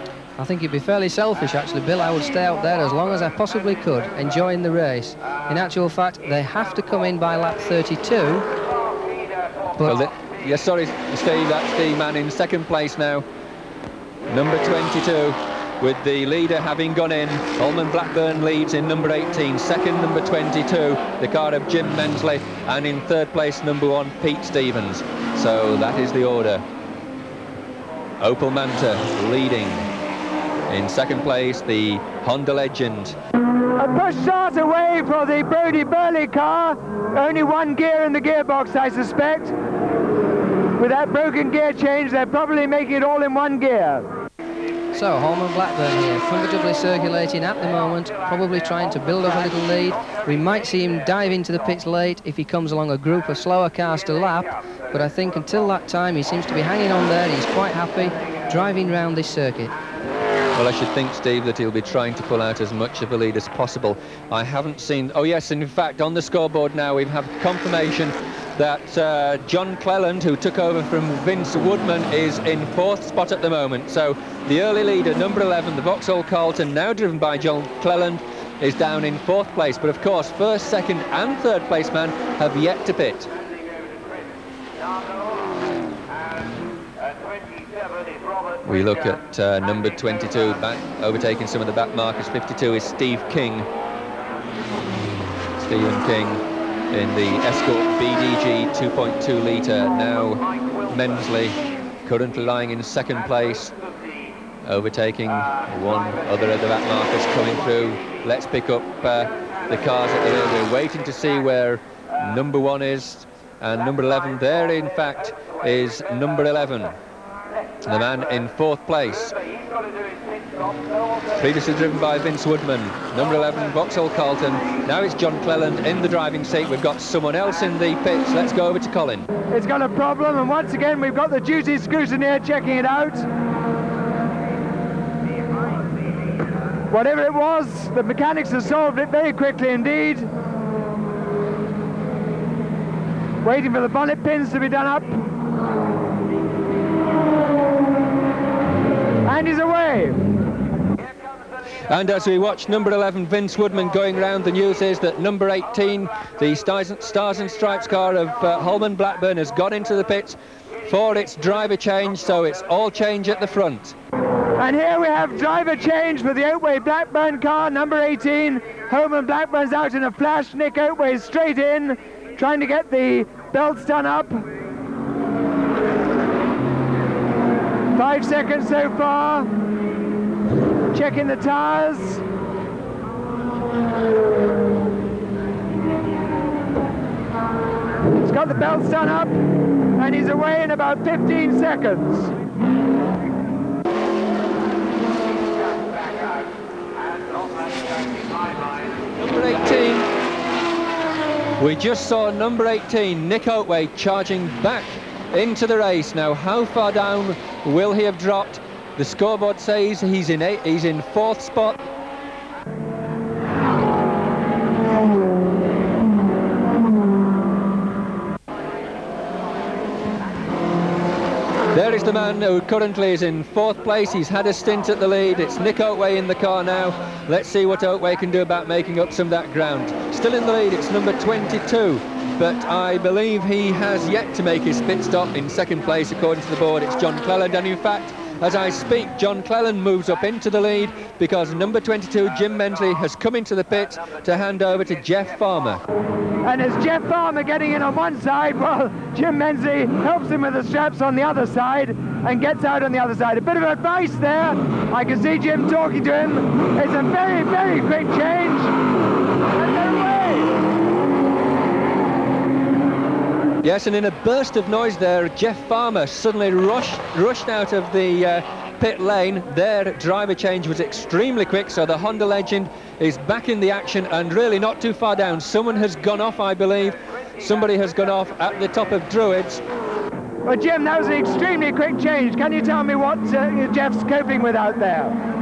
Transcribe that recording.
I think it'd be fairly selfish, actually, Bill. I would stay out there as long as I possibly could, enjoying the race. In actual fact, they have to come in by lap 32. But well, Yes, sorry, Steve, that's the man in second place now. Number 22, with the leader having gone in. Holman Blackburn leads in number 18, second number 22, the car of Jim Mensley. And in third place, number one, Pete Stevens. So that is the order. Opel Manta leading. In second place, the Honda Legend. A push start away for the Brodie Burley car. Only one gear in the gearbox, I suspect. With that broken gear change, they're probably making it all in one gear. So Holman Blackburn here, comfortably circulating at the moment, probably trying to build up a little lead. We might see him dive into the pits late if he comes along a group of slower cars to lap, but I think until that time he seems to be hanging on there. He's quite happy driving round this circuit. Well, I should think, Steve, that he'll be trying to pull out as much of a lead as possible. I haven't seen... Oh, yes, in fact, on the scoreboard now, we have confirmation that uh, John Cleland, who took over from Vince Woodman, is in fourth spot at the moment. So the early leader, number 11, the Vauxhall Carlton, now driven by John Cleland, is down in fourth place. But of course, first, second and third place man have yet to pit. We look at uh, number 22, back, overtaking some of the back markers. 52 is Steve King. Stephen King in the Escort BDG 2.2 litre. Now Mensley currently lying in second place, overtaking one other of the back markers coming through. Let's pick up uh, the cars at the rear. We're waiting to see where number one is and number 11 there in fact is number 11 the man in fourth place Previously driven by Vince Woodman. Number 11, Vauxhall Carlton. Now it's John Cleland in the driving seat. We've got someone else in the pits. Let's go over to Colin. It's got a problem, and once again, we've got the duty scrutineer checking it out. Whatever it was, the mechanics have solved it very quickly indeed. Waiting for the bonnet pins to be done up. And he's away. And as we watch number 11, Vince Woodman, going round, the news is that number 18, the Stars, and Stripes car of uh, Holman Blackburn, has got into the pits for its driver change, so it's all change at the front. And here we have driver change for the Otway Blackburn car, number 18. Holman Blackburn's out in a flash. Nick Otway straight in, trying to get the belts done up. Five seconds so far checking the tires. He's got the belts done up and he's away in about 15 seconds. Number 18. We just saw number 18, Nick Otway, charging back into the race. Now, how far down will he have dropped? The scoreboard says he's in eight, he's in fourth spot. There is the man who currently is in fourth place. He's had a stint at the lead. It's Nick Otway in the car now. Let's see what Otway can do about making up some of that ground. Still in the lead, it's number 22. But I believe he has yet to make his pit stop in second place, according to the board. It's John Cleland. And in fact, as I speak, John Cleland moves up into the lead because number 22, Jim Mensley, has come into the pit to hand over to Jeff Farmer. And as Jeff Farmer getting in on one side, well, Jim Mensley helps him with the straps on the other side and gets out on the other side. A bit of advice there. I can see Jim talking to him. It's a very, very quick change. Yes, and in a burst of noise there, Jeff Farmer suddenly rushed, rushed out of the uh, pit lane. Their driver change was extremely quick, so the Honda legend is back in the action and really not too far down. Someone has gone off, I believe. Somebody has gone off at the top of Druids. Well, Jim, that was an extremely quick change. Can you tell me what uh, Jeff's coping with out there?